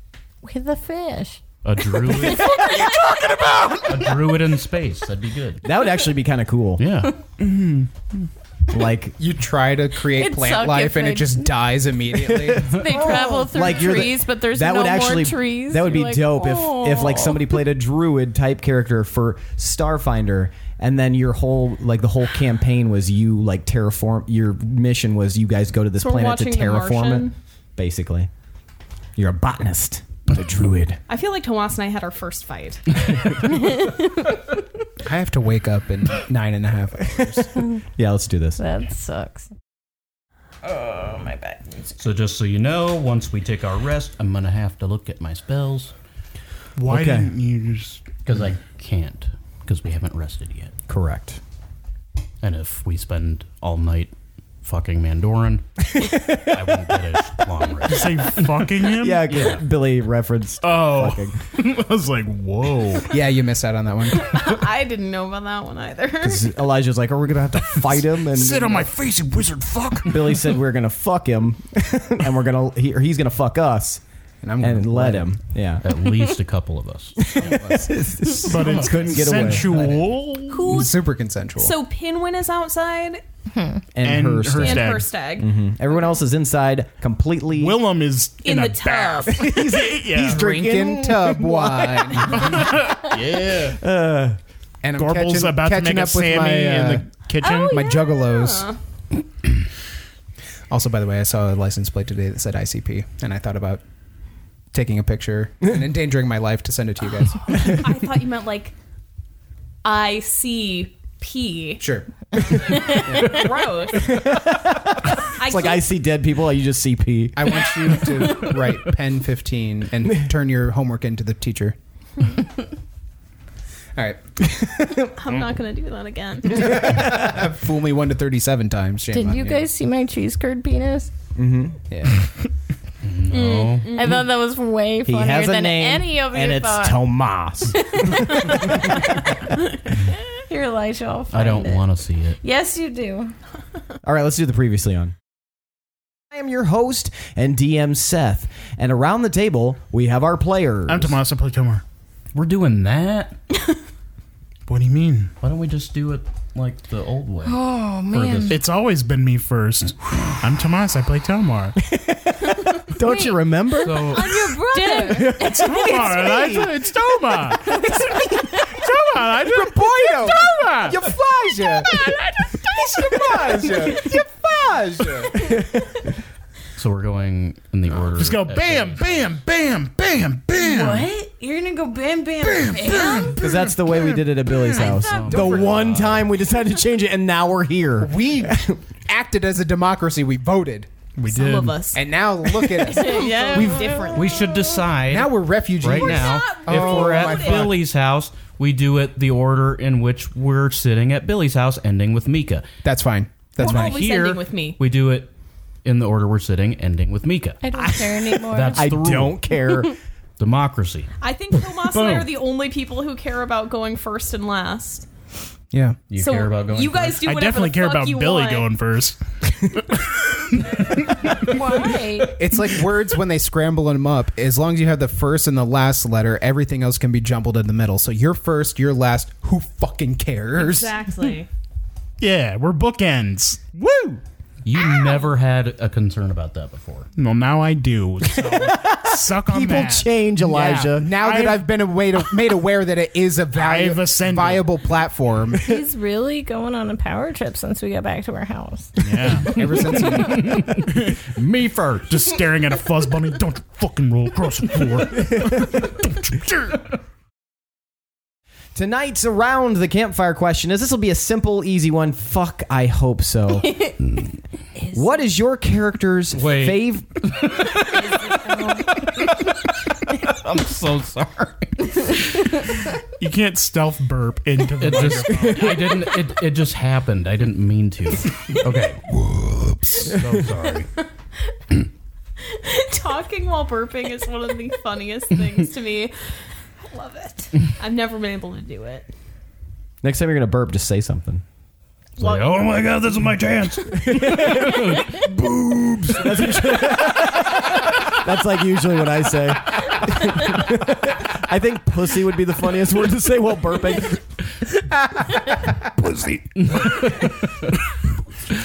With the fish. a druid. what are you talking about? a druid in space. That'd be good. That would actually be kind of cool. Yeah. Like You try to create It'd suck plant life if and they- it just dies immediately. They travel through like you're the- trees, but there's that no would more actually trees. that would be You're like, "Oh." dope if if like "Aw." somebody played a druid type character for Starfinder and then your whole like the whole campaign was you like terraform your mission was you guys go to this So we're planet to watching The terraform it Martian? basically you're a botanist but a druid I feel like Tomas and I had our first fight. I have to wake up in nine and a half hours. yeah let's do this That sucks. So just so you know, once we take our rest, I'm gonna have to look at my spells Why Okay. didn't you just because I can't because we haven't rested yet. correct And if we spend all night fucking Mandoran, I won't get a long rest. say fucking him? yeah, Uh, Billy referenced Oh. fucking. I was like, whoa. yeah, you missed out on that one. I didn't know about that one either. Elijah's like are we gonna have to fight him and Sit on my face, you wizard fuck. Billy said we're gonna fuck him and we're gonna he, or he's gonna fuck us And I'm and gonna let him yeah At least a couple of us. But it's couldn't get away. sensual. Who Super consensual. So Pinwin is outside and, And her her stuff. His and dad. her stag Everyone else is inside completely. Willem is in in, a the tub. bath. he's, yeah. He's drinking tub wine. yeah. and I'm Gorbel's catching, about to catching make a up with Sammy my, uh, in the kitchen. Oh, my yeah. juggalos. Also, by the way, I saw a license plate today that said ICP, and I thought about taking a picture and endangering my life to send it to you guys. I thought you meant like I C P. Sure. Gross. I It's like I see dead people, you just see pee. I want you to write pen 15 and turn your homework into the teacher. All right. am not gonna do that again. Fool me 1 to 37 times. Shame Did on you me. guys see my cheese curd penis? Yeah. No. I thought that was way He funnier has a than name, any of and your it's thoughts. Tomas. Here, Elijah, I'll I find don't it. want to see it. Yes, you do. All right, let's do the previously on. I am your host and DM Seth, and around the table we have our players. I'm Tomasa Platomar. We're doing that. What do you mean? Why don't we just do it like the old way? Oh man. It's always been me first. I'm Tomas. I play Tomar. Don't you remember? So Your brother. It's Tomar. it's, I, it's Tomar. it's me. Tomar. I just Boyo! Tomar. You Faja! You Faja! You Faja! so we're going in the order. Just go bam, bam, bam, bam, bam. What? You're gonna go bam, bam, bam? Because that's the way we did it at Billy's house. thought- The one time we decided to change it, and now we're here. We acted as a democracy. We voted. We Some did. of us. And now look at us. yeah, We're different. We should decide Now we're refugees. right now if Oh we're my at fuck. Billy's house, we do it the order in which we're sitting at Billy's house, ending with Mika. That's fine. That's Well, fine. Always ending with me. We do it in the order we're sitting, ending with Mika. I don't care anymore. That's I the rule. don't care. Democracy. I think Tomas and I Boom. are the only people who care about going first and last. Yeah. You so care about going. you guys do I whatever definitely the care fuck about you Billy want. going first. Why? It's like words when they scramble them up. As long as you have the first and the last letter, everything else can be jumbled in the middle. So you're first, you're last. Who fucking cares? Exactly. Yeah, we're bookends. Woo! You Ah! never had a concern about that before. Well, now I do. So suck on People that. change, Elijah. Now that I've been away to, made aware that it is a valu- I've ascended. viable platform, He's really going on a power trip since we got back to our house. Yeah. ever since you Me first. Just staring at a fuzz bunny. Don't you fucking roll across the floor. Don't you dare. Tonight's around the campfire question is this will be a simple, easy one. Fuck, I hope so. what is your character's Wait. favorite? I'm so sorry. You can't stealth burp into the It just I didn't it, it just happened. I didn't mean to. Okay. Whoops. So sorry. Talking while burping is one of the funniest things to me. I love it. I've never been able to do it. Next time you're gonna burp, just say something. It's like, oh my god, this is my chance. That's like usually what I say. I think pussy would be the funniest word to say while burping. Pussy.